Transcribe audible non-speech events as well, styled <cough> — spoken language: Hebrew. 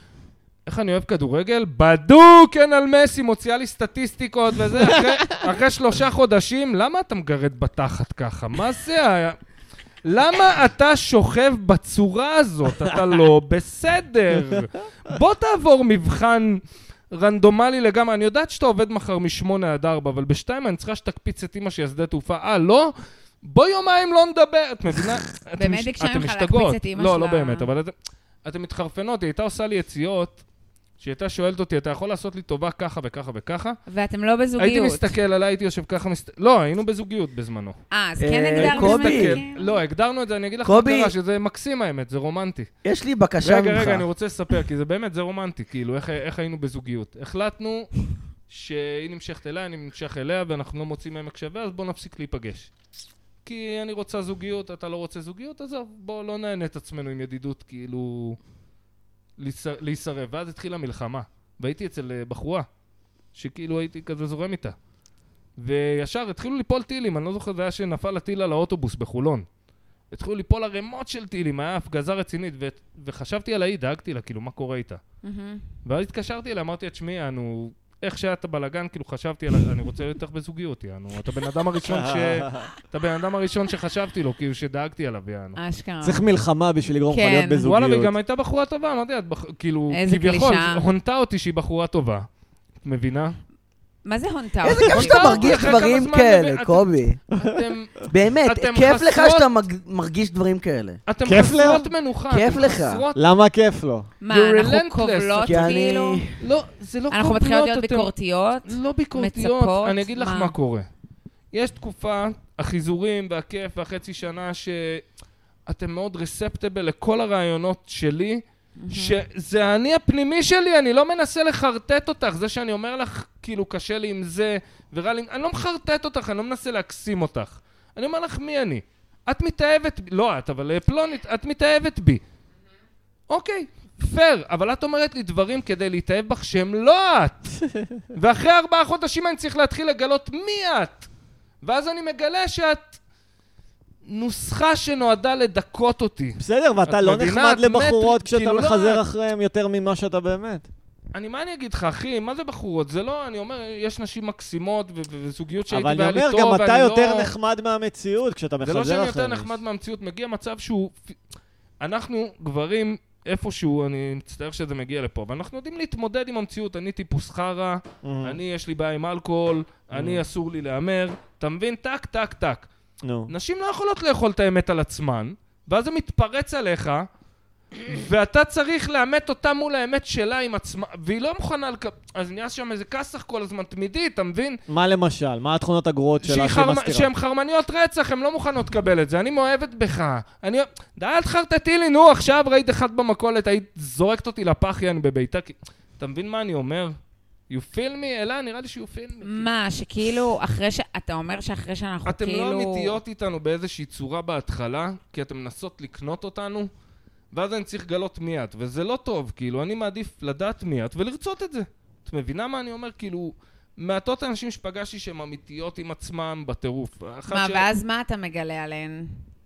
איך אני אוהב כדורגל? בדוק, אין על מסי, מוציאה לי סטטיסטיקות <laughs> וזה. אחרי, אחרי שלושה חודשים, למה אתה מגרד בתחת ככה? מה זה היה? למה אתה שוכב בצורה הזאת? אתה לא בסדר. בוא תעבור מבחן רנדומלי לגמרי. אני יודעת שאתה עובד מחר משמונה עד ארבע, אבל בשתיים אני צריכה שתקפיץ את אימא שהיא שדה תעופה. אה, לא? בוא יומיים לא נדבר. <laughs> את מבינה? אתם באמת מש- ביקשה אתם ממך להקפיץ משתגעות. את אימא לא, לא שלה. באמת, אבל את- אתם מתחרפנות. היא הייתה עושה לי יציאות, שהיא הייתה שואלת אותי, אתה יכול לעשות לי טובה ככה וככה וככה? ואתם לא בזוגיות. הייתי מסתכל עליה, הייתי יושב ככה, מסת- לא, היינו בזוגיות בזמנו. אה, אז אה, כן הגדרתם קובי. את זה? כן, כאילו? לא, הגדרנו את זה, אני אגיד לך מה קובי. קרה, שזה מקסים האמת, זה רומנטי. יש לי בקשה ממך. רגע, רגע, אני רוצה לספר, כי זה באמת, זה רומנטי, כאילו, איך- איך היינו בזוגיות. החלטנו שהיא נמשכת אליי, אני נמשך אליה, ואנחנו לא מוצאים עמק שווה, אז בואו נפסיק להיפגש. כי אני רוצה זוגיות, אתה לא רוצה זוגיות, עזוב, בואו לא נהנה את עצמנו עם ידידות, כאילו, להיס- להיסרב. ואז התחילה מלחמה, והייתי אצל אה, בחורה, שכאילו הייתי כזה זורם איתה. וישר התחילו ליפול טילים, אני לא זוכר, זה היה שנפל הטיל על האוטובוס בחולון. התחילו ליפול ערימות של טילים, היה הפגזה רצינית, ו- וחשבתי על ההיא, דאגתי לה, כאילו, מה קורה איתה? מהמם. ואז התקשרתי אליה, אמרתי לה, תשמעי, אנו, איך שהיה את הבלאגן, כאילו, חשבתי על ה- אני רוצה להיות איתך בזוגיות, יענו, אתה בן אדם הראשון ש... אתה בן אדם הראשון שחשבתי לו, כאילו, שדאגתי עליו, יענו. אשכרה. צריך מלחמה בשביל לגרום לך כן. להיות בזוגיות. וואלה, והיא גם הייתה בחורה טובה, אמרתי לה, את בח- כאילו, איזה כביכול, קלישאה. הונתה אותי שהיא בחורה טובה. מבינה? מה זה הונתה? איזה כיף אוקיי, שאתה אוקיי, מרגיש אחרי דברים כמה זמן כאלה, אתם- קובי. אתם באמת, אתם כיף לך חסרות- שאתה מג- מרגיש דברים כאלה. אתם כיף חסרות מנוחה. כיף אתם לך. חסרות- למה כיף לו? מה, You're אנחנו relentless. קובלות כי אני... כאילו? לא, זה לא אנחנו מתחילות קובלות, להיות אתם- ביקורתיות? לא ביקורתיות. מצפות? אני אגיד לך מה? מה קורה. יש תקופה, החיזורים והכיף והחצי שנה, שאתם מאוד רספטבל לכל הרעיונות שלי, שזה האני הפנימי שלי, אני לא מנסה לחרטט אותך. זה שאני אומר לך, כאילו, קשה לי עם זה, ורע לי... עם- אני לא מחרטט אותך, אני לא מנסה להקסים אותך. אני אומר לך מי אני. את מתאהבת, בי- לא את, אבל אה, פלונית, את מתאהבת בי. אוקיי, פייר, אבל את אומרת לי דברים כדי להתאהב בך שהם לא <laughs> את. ואחרי ארבעה חודשים אני צריך להתחיל לגלות מי את. ואז אני מגלה שאת נוסחה שנועדה לדכא אותי. בסדר, ואתה את לא מבינה? נחמד את לבחורות מת- כשאתה כאילו, לא, מחזר את- אחריהן יותר ממה שאתה באמת. אני, מה אני אגיד לך, אחי? מה זה בחורות? זה לא, אני אומר, יש נשים מקסימות ו- ו- וזוגיות שהייתי אבל והיה אני לי טוב, אומר, גם אתה ואני יותר לא... נחמד מהמציאות כשאתה מחזר זה אחריהן. לא שאני יותר נחמד מהמציאות, מגיע מצב שהוא... אנחנו, גברים, איפשהו, אני מצטער שזה מגיע לפה, אבל אנחנו יודעים להתמודד עם המציאות. אני טיפוס חרא, Mm. אני יש לי בעיה עם אלכוהול, אני אסור לי להמר. אתה מבין? טק, טק, טק. נו. נשים לא יכולות לאכול את האמת על עצמן, ואז זה מתפרץ עליך, ואתה צריך לאמת אותה מול האמת שלה עם עצמה, והיא לא מוכנה לקב... אז נהיה שם איזה כסח כל הזמן תמידי, אתה מבין? מה למשל? מה התכונות הגרועות שלה שהיא שהיא חרמ- מסתירה? שהן חרמניות רצח, הן לא מוכנות לקבל את זה. אני מאוהבת בך. אני... די, אל תחרטטי לי, נו, עכשיו ראית אחד במכולת, היית זורקת אותי לפח יעני בביתה. כי- אתה מבין מה אני אומר? You feel me? אלה, נראה לי ש- you feel me. מה, שכאילו, אחרי ש... אתה אומר שאחרי שאנחנו אתם כאילו... לא אמיתיות איתנו באיזושהי צורה בהתחלה, כי אתם מנסות לקנות אותנו, ואז אני צריך לגלות מי את, וזה לא טוב, כאילו, אני מעדיף לדעת מי את ולרצות את זה. את מבינה מה אני אומר? כאילו, מעטות האנשים שפגשתי שהן אמיתיות עם עצמם בטירוף. אחת מה, ש- כן. ואז מה אתה מגלה עליהן?